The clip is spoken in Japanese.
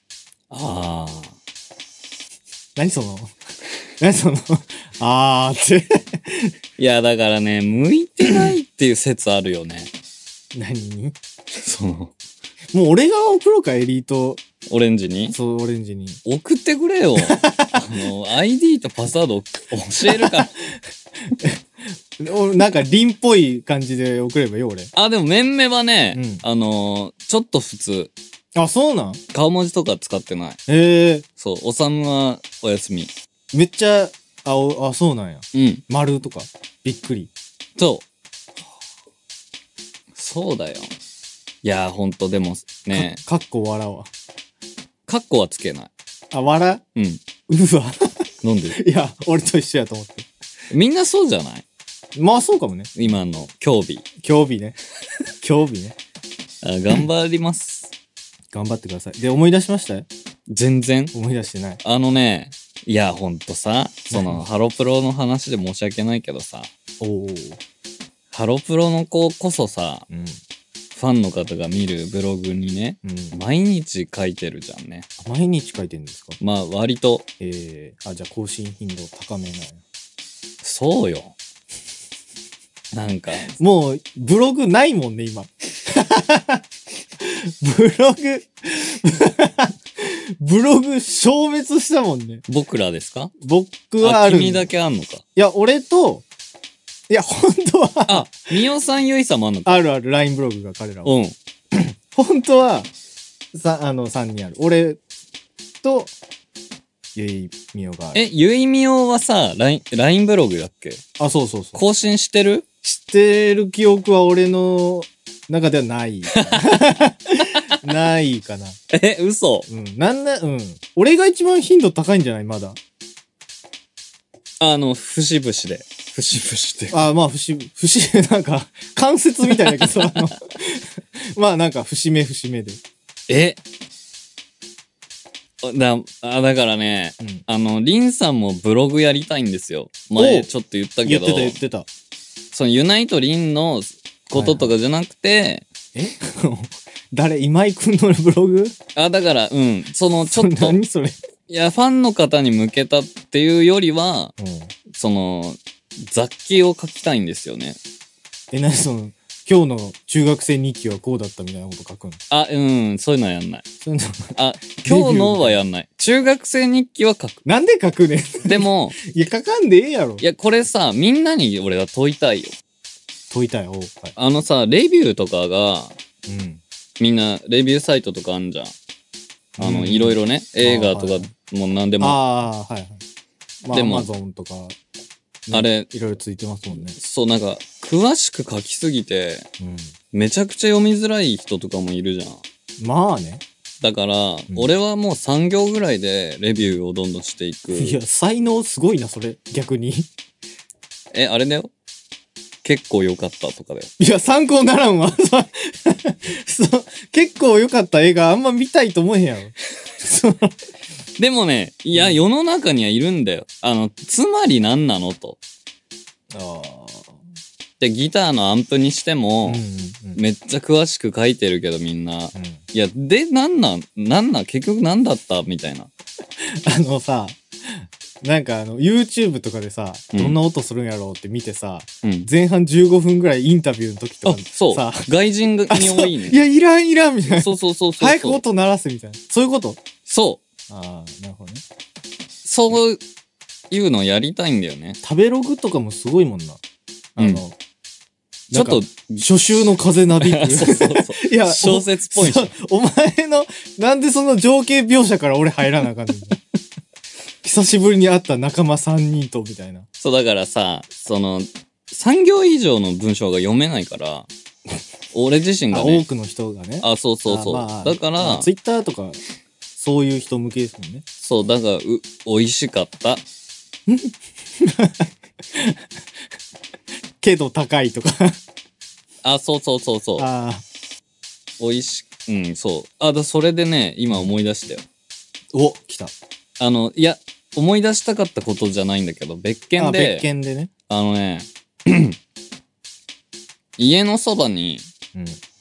ああ。何その、 何その、 あーって。 いや、だからね、向いてないっていう説あるよ ね。何その、もう俺が送ろうか、エリート、オレンジに。そう、オレンジに。送ってくれよ。 あの、ID とパスワード教える から。おなんか、凛っぽい感じで送ればよ、俺。あ、でも、メンメはね、うんあのーちょっと普通。あ、そうなん顔文字とか使ってない。ええそう、おさむはお休み。めっちゃ、あ、おあ、そうなんや。うん。丸とか。びっくり。そう。そうだよ。いやー、ほんと、でもね、かっこわらは。カッコはつけない。あ、わらうん。うわ。なんでいや、俺と一緒やと思って。みんなそうじゃないまあそうかもね。今の競技。興味ね。興味ね。あ頑張ります。頑張ってください。で、思い出しました全然。思い出してない。あのね、いや、ほんとさ、その、ハロプロの話で申し訳ないけどさ、おお。ハロプロの子こそさ、うん。ファンの方が見るブログにね、うん。毎日書いてるじゃんね。毎日書いてるんですかまあ、割と、ええあ、じゃあ更新頻度高めなよ。そうよ。なんか、もう、ブログないもんね、今。ブログ、ブログ消滅したもんね。僕らですか僕はあるん君だけあんのか。いや、俺と、いや、本当は、あ、みおさんゆいさんもあんのか。あるある LINE ブログが彼らは。うん。本当は、さ、あの、3人ある。俺と、ゆいみおがある。え、ゆいみおはさ、ライン LINE ブログだっけあ、そうそうそう。更新してる知ってる記憶は俺の中では ない。ないかな。え、嘘。うん。なんな、うん。俺が一番頻度高いんじゃないまだ。あの、節々で。節々で。あまあ、節、節、 なんか、関節みたいだけど、あの、 まあなんか、節目節目で。えだ、あ、だからね、うん。あの、リンさんもブログやりたいんですよ。前おちょっと言ったけ言っどて、た言ってた。そのユナイトリンのこととかじゃなくて、え 誰今井くんのブログあ、だから、うん、そのちょっと、い 何それ。や、ファンの方に向けたっていうよりは、うん。その、雑記を書きたいんですよね。え、何その、今日の中学生日記はこうだったみたいなこと書くのあ、うん、そういうのはやんない。そういうのあ、今日のはやんない。中学生日記は書く。なんで書くねん でも、いや、書かんでええやろい。や、これさ、みんなに俺は問いたいよ。問いたい、おう。はい。あのさ、レビューとかが、うん。みんな、レビューサイトとかあんじゃん。あの、うんいろいろね、映画とあはかいもう何でも。あ,、ああ、はいはい。まあ、でアもマゾンとか、ねれ、いろいろついてますもんね。そう、なんか、詳しく書きすぎて、うん。めちゃくちゃ読みづらい人とかもいるじゃん。まあね。だから、ん俺はもう3行ぐらいでレビューをどんどんしていく。いや、才能すごいな、それ。逆に。え、あれだよ。結構良かったとかだよ。いや、参考にならんわ。 そうそう結構良かった映画あんま見たいと思えへんやろ。そのでもね、いや、うん世の中にはいるんだよ。あの、つまり何なのと。で、ギターのアンプにしてうんもう、んめっちゃ詳しく書いてるけどみんな。うんいや、で、なんなん、なんなん、結局なんだったみたいな。あのさ、なんかあの、YouTube とかでさ、うんどんな音するんやろうって見てさ、うん。前半15分ぐらいインタビューの時とあか、そうさ、。外人にあそう多いいね。や、いらんいらんみたいな。そうそうそうそう。早く音鳴らせみたいな。そういうことそう。ああ、なるほどね。そういうのやりたいんだよね。食べログとかもすごいもんな。あうんの、ちょっと、初秋の風なびく。 そう そうそう。いや、小説っぽいしそう。お 前の、なんでその情景描写から俺入らなあか んねん。久しぶりに会った仲間3人と、みたいな。そう、だからさ、その、3行以上の文章が読めないから、 俺自身あが多ね、くの人がね。あそうそうそう。あまあだから、ツイッターとか、そういう人向けですもんね。そう、だから、う、美味しかった。けど高いとか。あ、そうそうそうそう。ああ。美味し、うん、そう。あ、だ、それでね、今思い出したよ。お、来た。あの、いや、思い出したかったことじゃないんだけど、別件あで別、件でね。あのね、 家のそばに、うん。